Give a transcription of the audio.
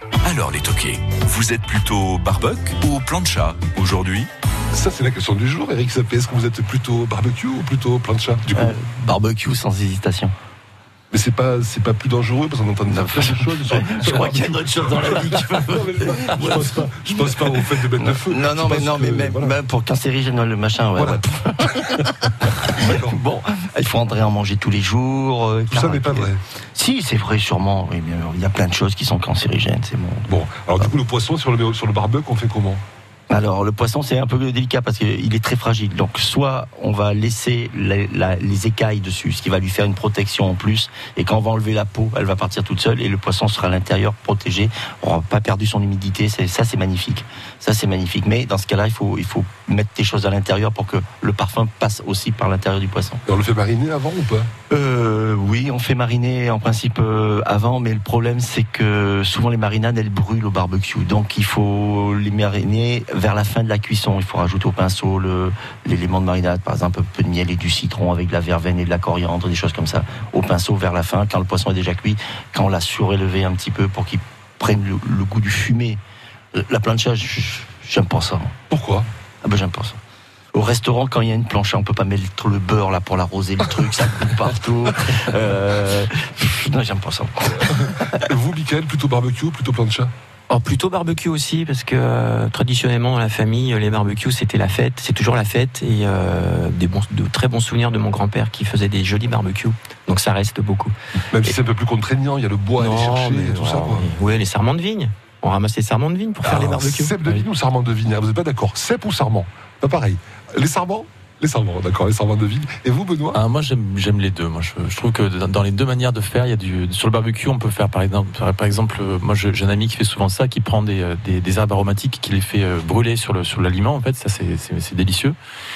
Alors les toqués, vous êtes plutôt barbecue ou plancha aujourd'hui Ça, c'est la question du jour, Eric Sapé. Est-ce que vous êtes plutôt barbecue ou plutôt plancha du coup Euh, barbecue sans hésitation. Mais c'est pas, c'est pas plus dangereux parce qu'on entend dire plein de choses. sur- Je sur- crois qu'il y a d'autres choses dans la vie qui peuvent- Non, mais je je pense pas, je pense pas au fait de mettre le feu. Non, non, Je mais, pense non, que- mais même, voilà. même pour cancérigène, le machin, ouais, Voilà. ouais. Bon, il faudrait en manger tous les jours. euh, Tout ça car- n'est pas vrai. Si, c'est vrai, sûrement. Oui, mais alors, il y a plein de choses qui sont cancérigènes, c'est bon. Bon, alors du coup, le poisson sur le, sur le barbecue, on fait comment Alors, le poisson, c'est un peu délicat parce qu'il est très fragile. Donc, soit on va laisser la- la- les écailles dessus, ce qui va lui faire une protection en plus. Et quand on va enlever la peau, elle va partir toute seule et le poisson sera à l'intérieur, protégé. On n'aura pas perdu son humidité. C'est- Ça, c'est magnifique. Ça, c'est magnifique. Mais dans ce cas-là, il faut, il faut mettre des choses à l'intérieur pour que le parfum passe aussi par l'intérieur du poisson. Et On le fait mariner avant ou pas Euh, oui, on fait mariner en principe euh, avant, mais le problème c'est que souvent les marinades elles brûlent au barbecue, donc il faut les mariner vers la fin de la cuisson. Il faut rajouter au pinceau le- l'élément de marinade, par exemple un peu de miel et du citron avec de la verveine et de la coriandre, des choses comme ça, au pinceau vers la fin quand le poisson est déjà cuit, quand on l'a surélevé un petit peu pour qu'il prenne le, le goût du fumé. Euh, La plancha, j- j- j'aime pas ça. Pourquoi Ah ben j'aime pas ça. Au restaurant, quand il y a une plancha, on peut pas mettre le beurre là pour l'arroser le truc, ça coule partout. Euh, non, j'aime pas ça. Vous, Michael, plutôt barbecue ou plutôt plancha Or, Oh, plutôt barbecue aussi, parce que euh, traditionnellement, dans la famille, euh, les barbecues, c'était la fête. C'est toujours la fête. Et euh, des bons, de très bons souvenirs de mon grand-père qui faisait des jolis barbecues. Donc, ça reste beaucoup. Même si c'est un peu plus contraignant, il y a le bois à aller chercher et tout ça. quoi. Oui, les sarments de vigne. On ramasse les sarments de vigne pour faire les Alors, barbecues. Cèpe de vigne ou sarment de vigne Ah, Vous n'êtes pas d'accord Cèpe ou sarment Pas pareil. Les sarments Les sarments, d'accord, les sarments de vigne. Et vous, Benoît Ah, moi j'aime j'aime les deux. Moi je, je trouve que dans dans les deux manières de faire, il y a du sur le barbecue on peut faire par exemple par par exemple euh, moi je- j'ai un ami qui fait souvent ça, qui prend des, euh, des, des herbes aromatiques, qui les fait euh, brûler sur le sur l'aliment en fait, ça c'est c'est c'est délicieux.